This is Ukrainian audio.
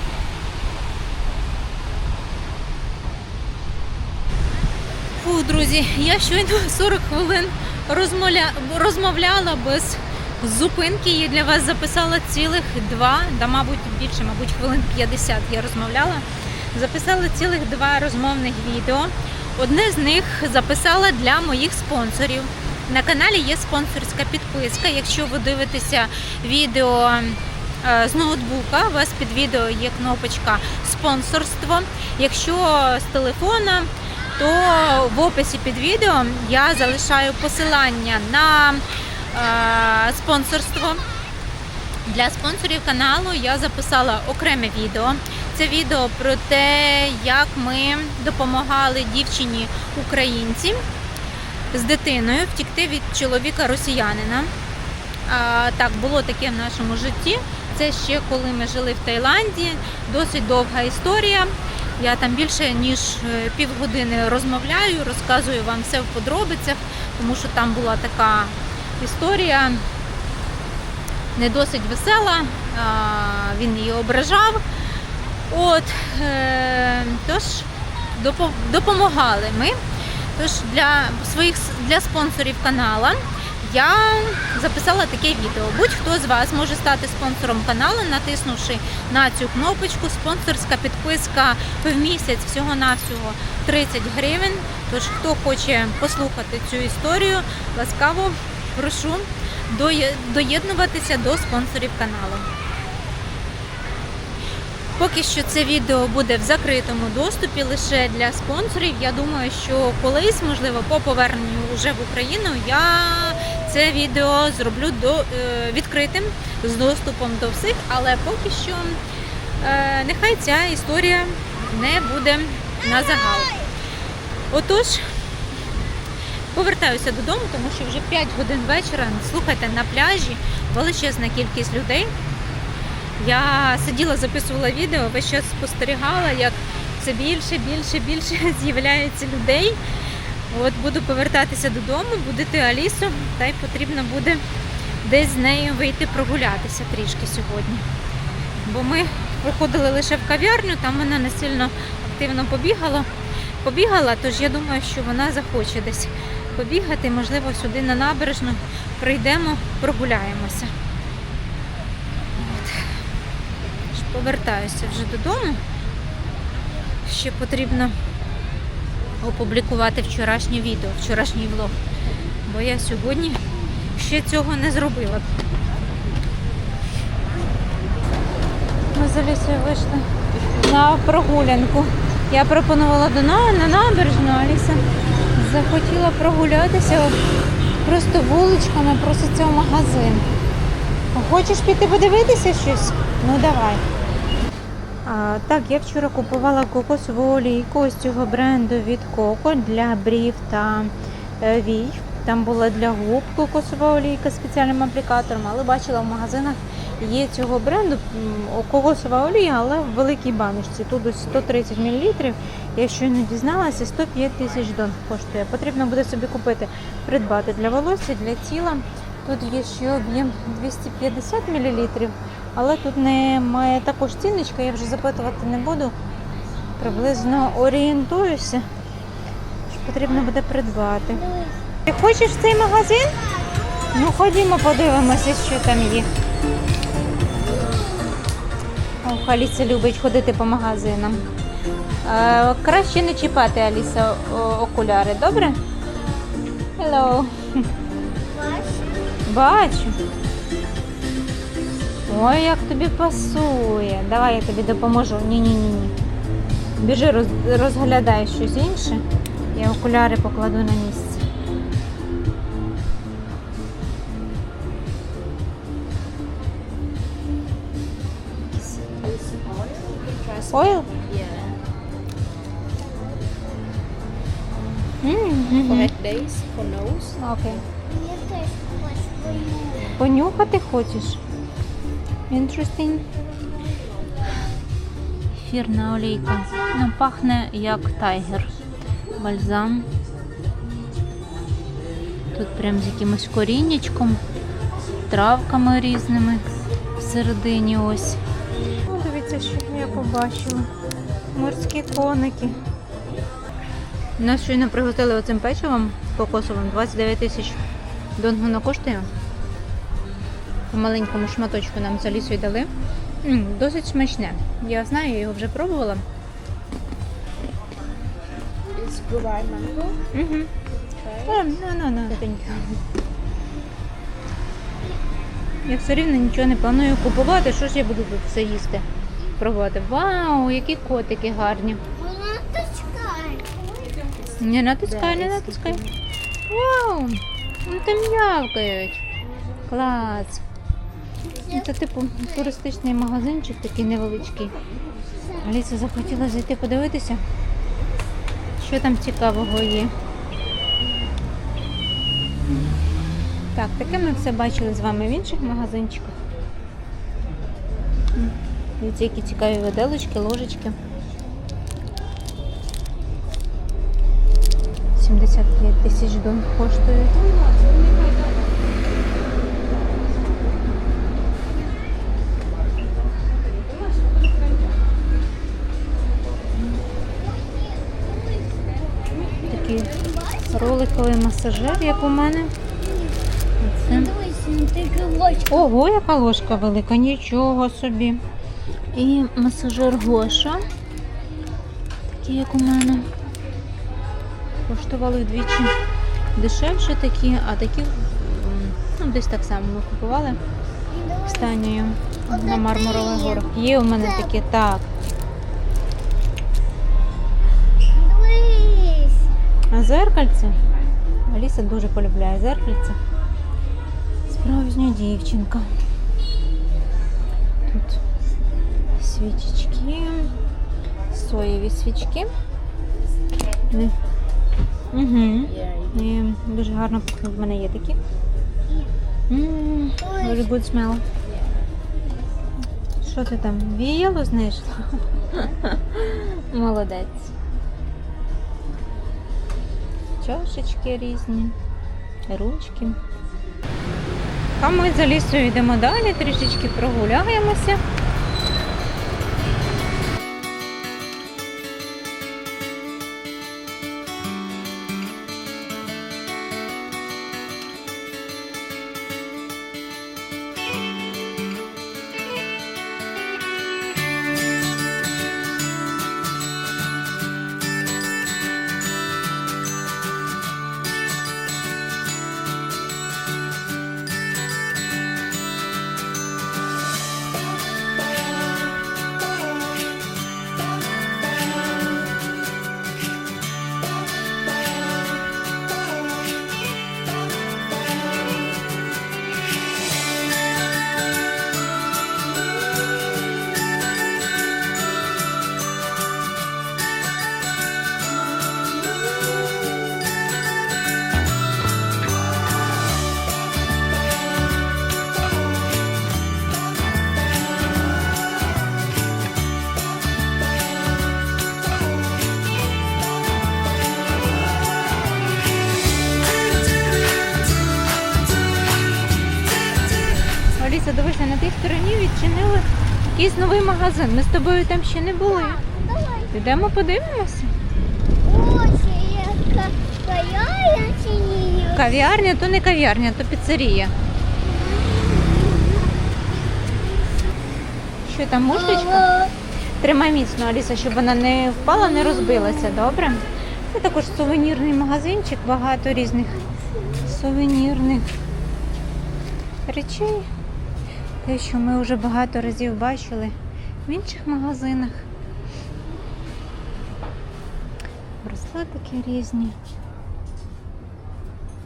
Друзі, я щойно 40 хвилин розмовля... розмовляла без зупинки і для вас записала цілих два, да, мабуть, більше, мабуть, хвилин 50 я розмовляла. Записала цілих два розмовних відео. Одне з них записала для моїх спонсорів. На каналі є спонсорська підписка. Якщо ви дивитеся відео е, з ноутбука, у вас під відео є кнопочка спонсорство. Якщо з телефона, то в описі під відео я залишаю посилання на е, спонсорство. Для спонсорів каналу я записала окреме відео. Це відео про те, як ми допомагали дівчині українці з дитиною втікти від чоловіка росіянина. А, так, було таке в нашому житті. Це ще коли ми жили в Таїланді. Досить довга історія. Я там більше ніж е, півгодини розмовляю, розказую вам все в подробицях, тому що там була така історія не досить весела, він її ображав. От, е, тож допомагали ми. Тож для своїх для спонсорів каналу я записала таке відео. Будь-хто з вас може стати спонсором каналу, натиснувши на цю кнопочку. Спонсорська підписка в місяць всього-навсього 30 гривень. Тож, хто хоче послухати цю історію, ласкаво прошу доєднуватися до спонсорів каналу. Поки що це відео буде в закритому доступі лише для спонсорів. Я думаю, що колись, можливо, по поверненню вже в Україну я це відео зроблю до, е, відкритим з доступом до всіх, але поки що е, нехай ця історія не буде на загал. Отож, повертаюся додому, тому що вже 5 годин вечора. Слухайте, на пляжі величезна кількість людей. Я сиділа, записувала відео, весь час спостерігала, як все більше, більше, більше з'являється людей. От буду повертатися додому, будити Алісу, та й потрібно буде десь з нею вийти прогулятися трішки сьогодні. Бо ми виходили лише в кав'ярню, там вона не сильно активно побігала. Побігала, тож я думаю, що вона захоче десь побігати, можливо, сюди на набережну прийдемо, прогуляємося. От. Ж Повертаюся вже додому. Ще потрібно опублікувати вчорашнє відео, вчорашній влог. Бо я сьогодні ще цього не зробила. Ми з Алісою вийшли на прогулянку. Я пропонувала до на, на набережну, Аліса захотіла прогулятися просто вуличками, проситься в магазин. Хочеш піти подивитися щось? Ну давай. А, так, я вчора купувала кокосову олійку з цього бренду від Коко для брів та е, вій. Там була для губ кокосова олійка спеціальним аплікатором, але бачила в магазинах є цього бренду кокосова олія, але в великій баночці. Тут ось 130 мл. Я щойно дізналася, 105 тисяч дон коштує. Потрібно буде собі купити, придбати для волосся, для тіла. Тут є ще об'єм 250 мл, але тут немає також ціночка, я вже запитувати не буду. Приблизно орієнтуюся, що потрібно буде придбати. Ти хочеш в цей магазин? Ну ходімо, подивимося, що там є. Ох, Аліса любить ходити по магазинам. Е, краще не чіпати, Аліса, окуляри, добре? Hello. Бачу. Ой, як тобі пасує. Давай я тобі допоможу. Ні-ні-ні. Біжи, роз, розглядай щось інше. Я окуляри покладу на місце. Ойл? Correct days for nose. Окей. Я теж хочу. Понюхати хочеш? Interesting. Ефірна олійка. Ну, пахне як тайгер. Бальзам. Тут прям з якимось коріннячком, травками різними всередині ось. О, дивіться, що я побачила. Морські коники. Нас щойно пригостили оцим печивом кокосовим 29 тисяч. Донг воно коштує. По маленькому шматочку нам за лісою дали. М, Досить смачне. Я знаю, я його вже пробувала. Угу. Ну, ну, ну. Я все рівно нічого не планую купувати. Що ж я буду тут все їсти? Пробувати. Вау, які котики гарні. Не натискай, не натискай. Вау! Ну там м'явкають. Клас. Це типу туристичний магазинчик такий невеличкий. Аліса захотіла зайти подивитися, що там цікавого є. Так, таке ми все бачили з вами в інших магазинчиках. Дивіться, які цікаві виделочки, ложечки. 75 тисяч дон коштують. Роликовий масажер, як у мене. Ого, яка ложка велика, нічого собі. І масажер Гоша. Такий, як у мене. Коштували вдвічі дешевше такі, а такі ну, десь так само ми купували останньою. на Мармурових горах. Є у мене такі, так. А зеркальце? Аліса дуже полюбляє зеркальце. Справжня дівчинка. Тут свічечки, соєві свічки. Угу. І дуже гарно. В мене є такі. Very good smell. Що ти там? Віяло знайшла? Молодець. Чашечки різні, ручки. А ми за лісою йдемо далі, трішечки прогуляємося. Якийсь новий магазин. Ми з тобою там ще не були. Підемо подивимося. Кав'ярня то не кав'ярня, то піцерія. Що там, мушточка? Ага. Тримай міцно, Аліса, щоб вона не впала, не розбилася, добре? Це також сувенірний магазинчик, багато різних сувенірних речей. Те, що ми вже багато разів бачили в інших магазинах. Браслетики різні.